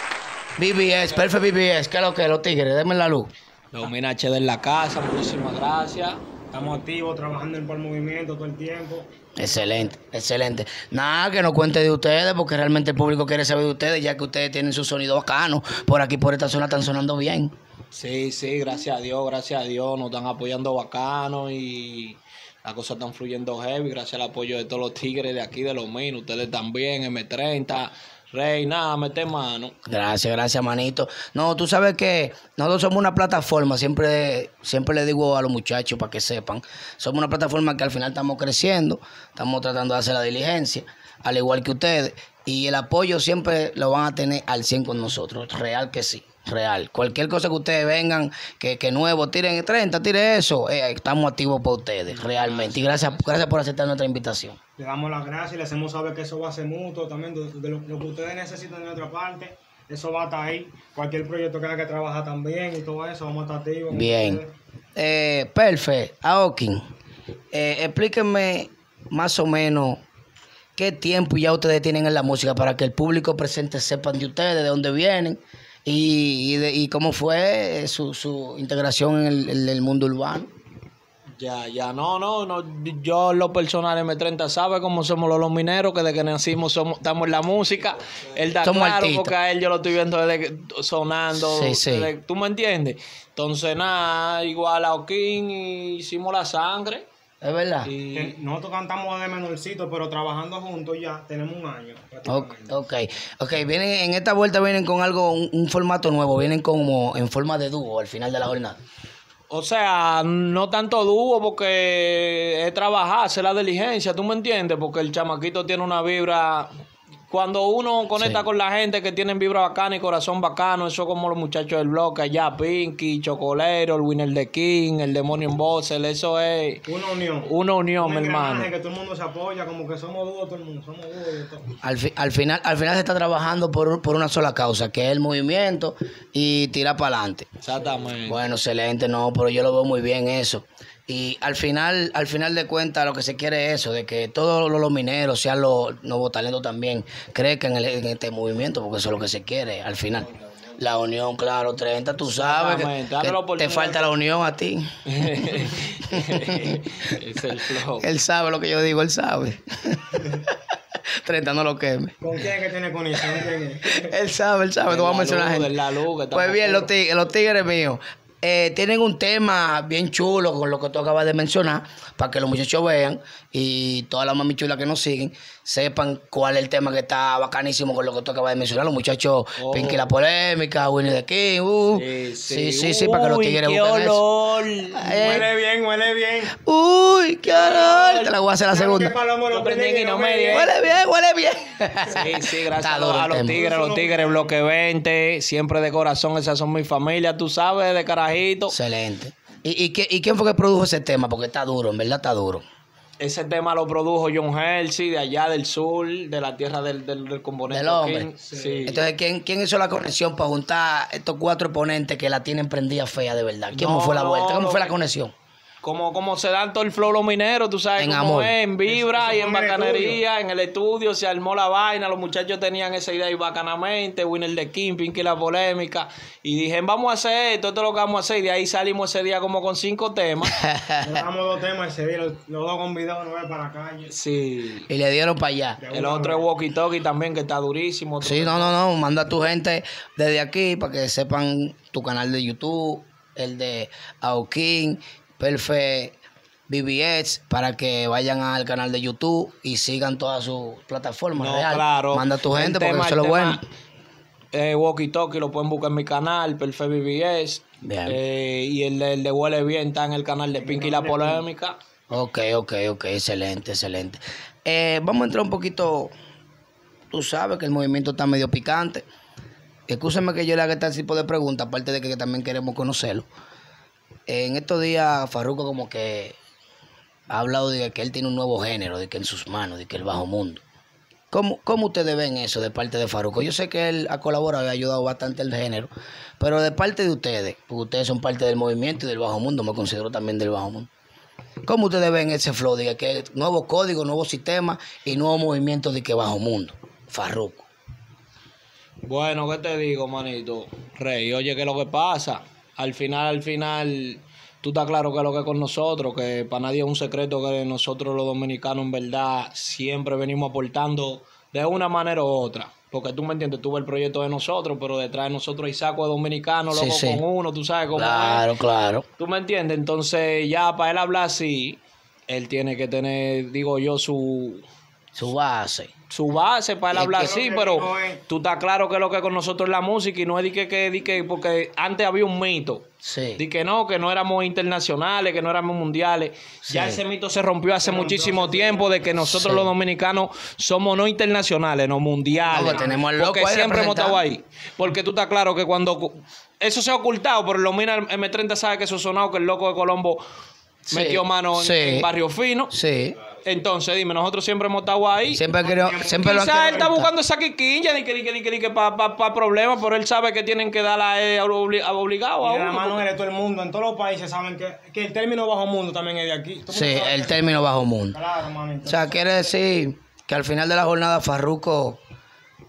BBS, Perfect BBS, ¿qué es lo que es los tigres? Denme la luz. Domina HD en la casa, muchísimas gracias. Estamos activos, trabajando en por movimiento todo el tiempo. Excelente, excelente. Nada, que no cuente de ustedes, porque realmente el público quiere saber de ustedes, ya que ustedes tienen su sonido bacano. Por aquí, por esta zona, están sonando bien. Sí, sí, gracias a Dios, gracias a Dios, nos están apoyando bacano y las cosas están fluyendo heavy, gracias al apoyo de todos los tigres de aquí, de los minos, ustedes también, M30, Rey, nada, mete mano. Gracias, gracias, manito. No, tú sabes que nosotros somos una plataforma, siempre, siempre le digo a los muchachos para que sepan, somos una plataforma que al final estamos creciendo, estamos tratando de hacer la diligencia, al igual que ustedes, y el apoyo siempre lo van a tener al 100 con nosotros, real que sí. Real. Cualquier cosa que ustedes vengan, que, que nuevo, tiren 30, tire eso. eh, estamos activos para ustedes, realmente. Y gracias, gracias por aceptar nuestra invitación. Le damos las gracias y le hacemos saber que eso va a ser mutuo también. De, de lo, lo que ustedes necesitan de nuestra parte, eso va a estar ahí. Cualquier proyecto que haya que trabajar también y todo eso, vamos a estar activos. Bien. Eh, perfecto. Aokin, eh, explíquenme más o menos qué tiempo ya ustedes tienen en la música para que el público presente sepan de ustedes, de dónde vienen y, y, de- y cómo fue su, su integración en el, en el mundo urbano. Ya, ya, no, no, no, yo lo personal M30 sabe cómo somos los, los mineros, que desde que nacimos somos, estamos en la música, él está Somos claro artistas. porque a él yo lo estoy viendo desde sonando, Sí, sí. desde- ¿tú me entiendes? Entonces nada, igual a Oquín hicimos la sangre ¿Es verdad? y Que Nosotros cantamos de menorcito, pero trabajando juntos ya tenemos un año. Ok, prácticamente. ok, ok, vienen, en esta vuelta vienen con algo, un, un formato nuevo, vienen como en forma de dúo al final de la jornada. O sea, no tanto dúo porque es trabajar, hacer la diligencia, ¿tú me entiendes? Porque el chamaquito tiene una vibra... Cuando uno conecta Sí. con la gente que tienen vibra bacana y corazón bacano, eso como los muchachos del bloque, allá Pinky, Chocolero, el Winner de King, el Demonio en Bossel, eso es Una unión. una unión, Un mi hermano. que todo el mundo se apoya, como que somos dúos todo el mundo, somos. Al, fi- al final, al final se está trabajando por, por una sola causa, que es el movimiento y tirar para adelante. Exactamente. Bueno, excelente, no, pero yo lo veo muy bien eso. Y al final, al final de cuentas, lo que se quiere es eso, de que todos los, mineros, sean los nuevos talentos también, crezcan en, el- en este movimiento, porque eso es lo que se quiere al final. La unión, claro, 30, tú sabes que, que te falta la unión a ti. es el flow. Él sabe lo que yo digo, él sabe. 30 no lo queme. ¿Con quién es que tiene conexión? Él sabe, él sabe, no vamos a mencionar gente. la luz, Pues bien, los tigres, los tigres míos eh, tienen un tema bien chulo con lo que tú acabas de mencionar, para que los muchachos vean y todas las mami chulas que nos siguen sepan cuál es el tema que está bacanísimo con lo que tú acabas de mencionar. Los muchachos, Oh. Pinky la polémica, Winnie the King, uh. sí, sí, sí, para que los tigres qué busquen eso. olor. Huele bien, huele bien. Uy, qué horror. Te la voy a hacer la segunda. Lo Lo prendí y no me me dio. Huele bien, huele bien. Sí, sí, gracias a los, a los tema. tigres, los tigres, bloque 20, siempre de corazón, esas son mi familia, tú sabes, de Excelente. ¿Y, y, qué- ¿Y quién fue que produjo ese tema? Porque está duro, en verdad está duro. Ese tema lo produjo John Hersey, de allá del sur, de la tierra del, del, del componente. Del hombre. King. Sí. Entonces, ¿quién, ¿quién hizo la conexión para juntar estos cuatro ponentes que la tienen prendida fea de verdad? ¿Cómo No, fue la vuelta? ¿Cómo fue la que- conexión? Como, como se dan todo el flow los mineros, tú sabes En cómo amor. es, en vibra y en bacanería, en el estudio se armó la vaina, los muchachos tenían esa idea y bacanamente, Winner de King, Pinky la polémica, y dije, vamos a hacer esto, esto es lo que vamos a hacer, y de ahí salimos ese día como con cinco temas. Damos dos temas ese día, los, los dos con video, no para la calle. Sí. Y le dieron para allá. El otro es. Walkie Talkie también, que está durísimo. Sí, no, no, no. Manda a tu gente desde aquí para que sepan tu canal de YouTube, el de Aokin, Perfect BBS, para que vayan al canal de YouTube y sigan todas sus plataformas. No, real. claro. Manda a tu gente porque tema- eso es lo bueno. Eh, Walkie Talkie lo pueden buscar en mi canal, Perfect BBS. Bien. Eh, y el, de- el de Huele Bien está en el canal de Pinky la Polémica. Ok, ok, ok, excelente, excelente. Eh, vamos a entrar un poquito, tú sabes que el movimiento está medio picante. Escúchame que yo le haga este tipo de preguntas, aparte de que también queremos conocerlo. En estos días Farruko como que ha hablado de que él tiene un nuevo género, de que en sus manos, de que el bajo mundo. ¿Cómo, ¿Cómo ustedes ven eso de parte de Faruco? Yo sé que él ha colaborado y ha ayudado bastante al género, pero de parte de ustedes, porque ustedes son parte del movimiento y del bajo mundo, me considero también del bajo mundo. ¿Cómo ustedes ven ese flow? De que nuevo código, nuevo sistema y nuevo movimiento de que bajo mundo. Farruco. Bueno, ¿qué te digo, manito? Rey, oye, ¿qué es lo que pasa? Al final, al final, tú estás claro que es lo que es con nosotros, que para nadie es un secreto que nosotros los dominicanos en verdad siempre venimos aportando de una manera u otra. Porque tú me entiendes, tú ves el proyecto de nosotros, pero detrás de nosotros hay saco de dominicanos, loco sí. con uno, tú sabes cómo es. Claro, claro. ¿Tú me entiendes? Entonces, ya para él hablar así, él tiene que tener, digo yo, su, Su base. Su base para él Es hablar así, pero tú estás claro que es lo que con nosotros es la música y no es de que, que, de que- porque antes había un mito. Sí. De que no, que no éramos internacionales, que no éramos mundiales. Ya ese mito se rompió hace muchísimo tiempo de que nosotros Sí. los dominicanos somos no internacionales, no mundiales. No, que tenemos al loco Porque ahí siempre hemos estado ahí. Porque tú estás claro que cuando eso se ha ocultado, pero lo mira el M30 sabe que eso sonado, que el loco de Colombo Sí. metió mano en, Sí. en Barrio Fino. Sí. Entonces, dime, nosotros siempre hemos estado ahí. Siempre, querido, siempre lo Quizás él querido está buscando esa quiquilla ni que ni que ni que, ni que para pa, pa problemas, pero él sabe que tienen que darla él obligado a Y de la uno. mano de todo el mundo, en todos los países saben que, que el término bajo mundo también es de aquí. Sí, el que- término bajo mundo. Claro, manito. O sea, quiere decir que al final de la jornada Farruco